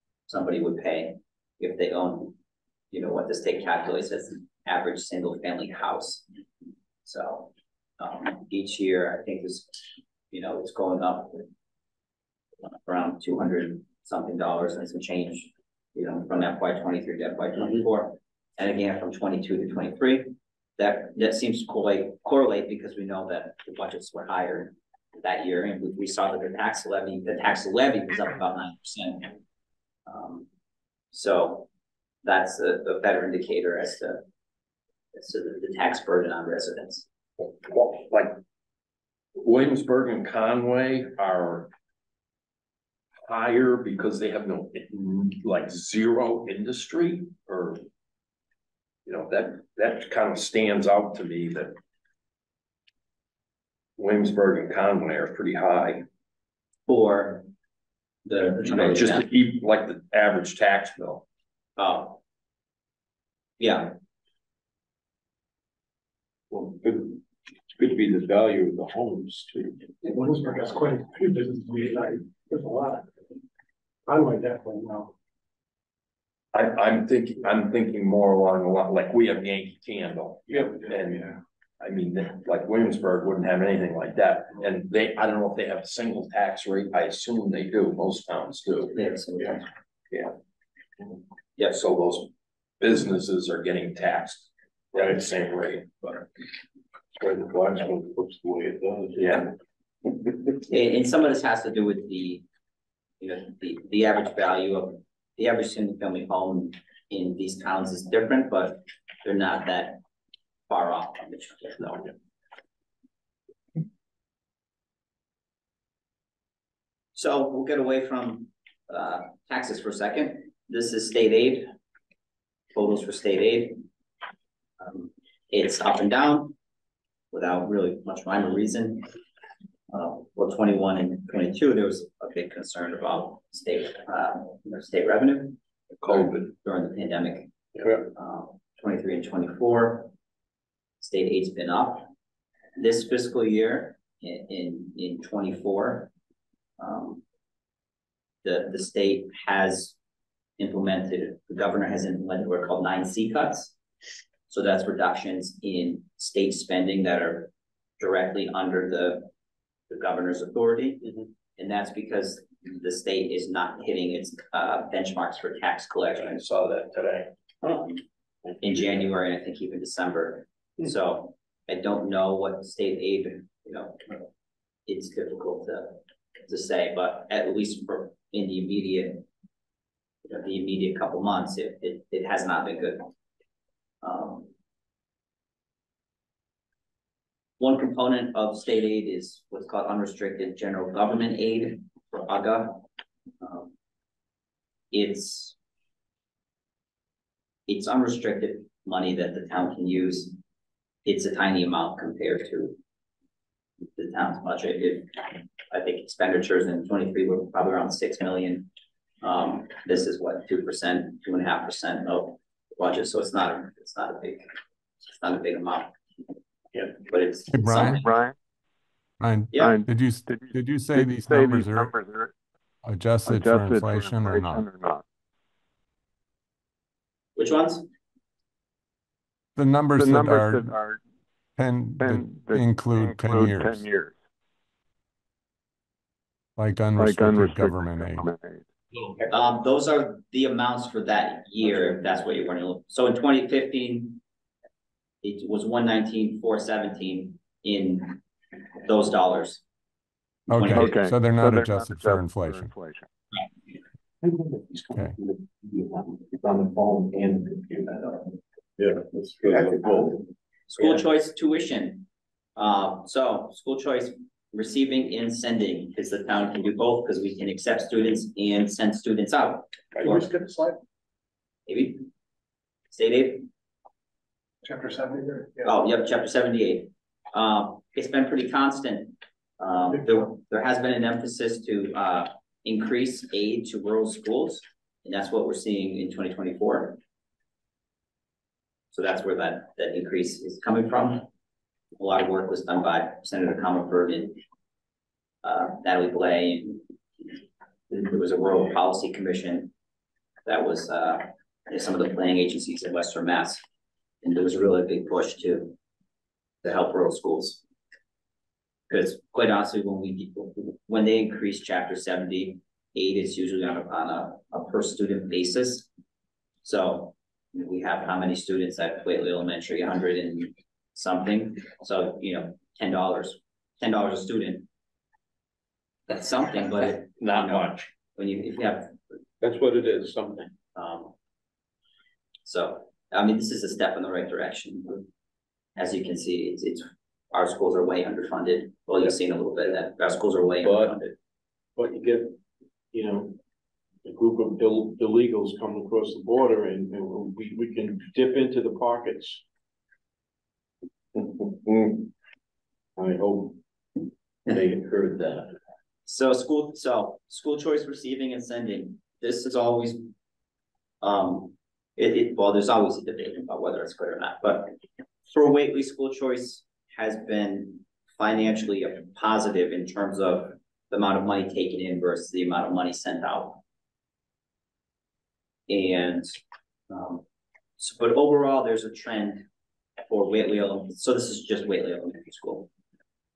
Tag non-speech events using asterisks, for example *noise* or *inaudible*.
somebody would pay if they own, you know, what the state calculates as average single-family house. So, um, each year, I think is, you know, it's going up around two hundred something dollars and some change, you know, from FY twenty-three to FY twenty-four. And again, from twenty-two to twenty-three, that, that seems to correlate, correlate because we know that the budgets were higher that year, and we, we saw that the tax levy, the tax levy was up about nine percent. Um, so that's a, a better indicator as to, as to the, the tax burden on residents. Well, like Williamsburg and Conway are higher because they have no, like, zero industry or you know, that, that kind of stands out to me that Williamsburg and Conway are pretty high, For the. you know, just to keep like the average tax bill. Oh. Yeah, Well, could, could be the value of the homes too. Williamsburg has quite a few businesses, we, like, there's a lot. Conway definitely, no. I, I'm thinking, I'm thinking more along the line, like we have Yankee Candle. Yep. And I mean, like Williamsburg wouldn't have anything like that. And they, I don't know if they have a single tax rate. I assume they do. Most towns do. yeah, so Yeah. Yeah. So those businesses are getting taxed at the same rate, but The Blacksburg looks the way it does. yeah. And, and some of this has to do with the, you know, the, the average value of, the average single family home in these towns is different, but they're not that far off from each other. No. So we'll get away from, uh, taxes for a second. This is state aid. Totals for state aid. Um, it's up and down without really much rhyme or reason. Uh, well, twenty-one and twenty-two, there was a big concern about state, uh, state revenue COVID. during the pandemic. Yeah. Uh, twenty-three and twenty-four. State aid's been up. This fiscal year, in, in, in twenty-four. Um. The, the state has implemented, the governor has implemented what are called nine C cuts. So that's reductions in state spending that are directly under the, the governor's authority. And that's because the state is not hitting its, uh, benchmarks for tax collection I saw that today. in January, and I think even December. So I don't know what state aid, you know, it's difficult to, to say, but at least for in the immediate, you know, the immediate couple months, it, it, it has not been good. Um, One component of state aid is what's called unrestricted general government aid, or UGA. Um, It's it's unrestricted money that the town can use. It's a tiny amount compared to the town's budget. It, I think expenditures in twenty-three were probably around six million. Um, this is what, two percent, two and a half percent of the budget, so it's not, it's not a big, it's not a big amount. Yeah, but it's. Hey, Brian? something. Brian? Ryan, Yeah. Brian, did you, did you- did you say did you these numbers are numbers are adjusted for adjusted inflation or not? or not? Which ones? The numbers The that numbers that are are ten, that ten, that include ten years, ten years, like like unrestricted unrestricted government aid. aid. Um, those are the amounts for that year, if that's what you're wanting to look, so in twenty fifteen. It was one nineteen, four seventeen in those dollars. Okay, Okay, so they're so not they're adjusted for inflation. inflation. Okay. It's on the phone and the computer. Yeah, that's good. School choice tuition. Uh, so school choice receiving and sending, because the town can do both, because we can accept students and send students out. Can we skip a slide, Maybe. State aid, chapter seventy there? Yeah. oh, yep, chapter seventy aid. Um, it's been pretty constant. Um, there, there has been an emphasis to, uh, increase aid to rural schools, and that's what we're seeing in twenty twenty-four. So that's where that, that increase is coming from. A lot of work was done by Senator Comerford and uh, Natalie Blais. There was a rural policy commission that was, uh, some of the planning agencies in Western Mass. And there was a really big push to, to help rural schools. Because quite honestly, when we, when they increase chapter seventy, aid is usually on a, on a, a per student basis. So we have how many students at Whately Elementary, hundred and something, so, you know, ten dollars, ten dollars a student. That's something, but it- Not No. much. when you, if you have That's what it is, something. um. So, I mean, this is a step in the right direction. As you can see, it's, it's, our schools are way underfunded. Well, you've seen a little bit of that. Our schools are way But- underfunded. But you get, you know, a group of ill- illegals coming across the border and, and we, we can dip into the pockets. *laughs* I hope they heard that. So school, so school choice receiving and sending, this is always. Um, it, it, well, there's always a debate about whether it's good or not, but for Whately, school choice has been financially a positive in terms of the amount of money taken in versus the amount of money sent out. And, um, so, but overall, there's a trend for Ele- so this is just Whately Elementary School.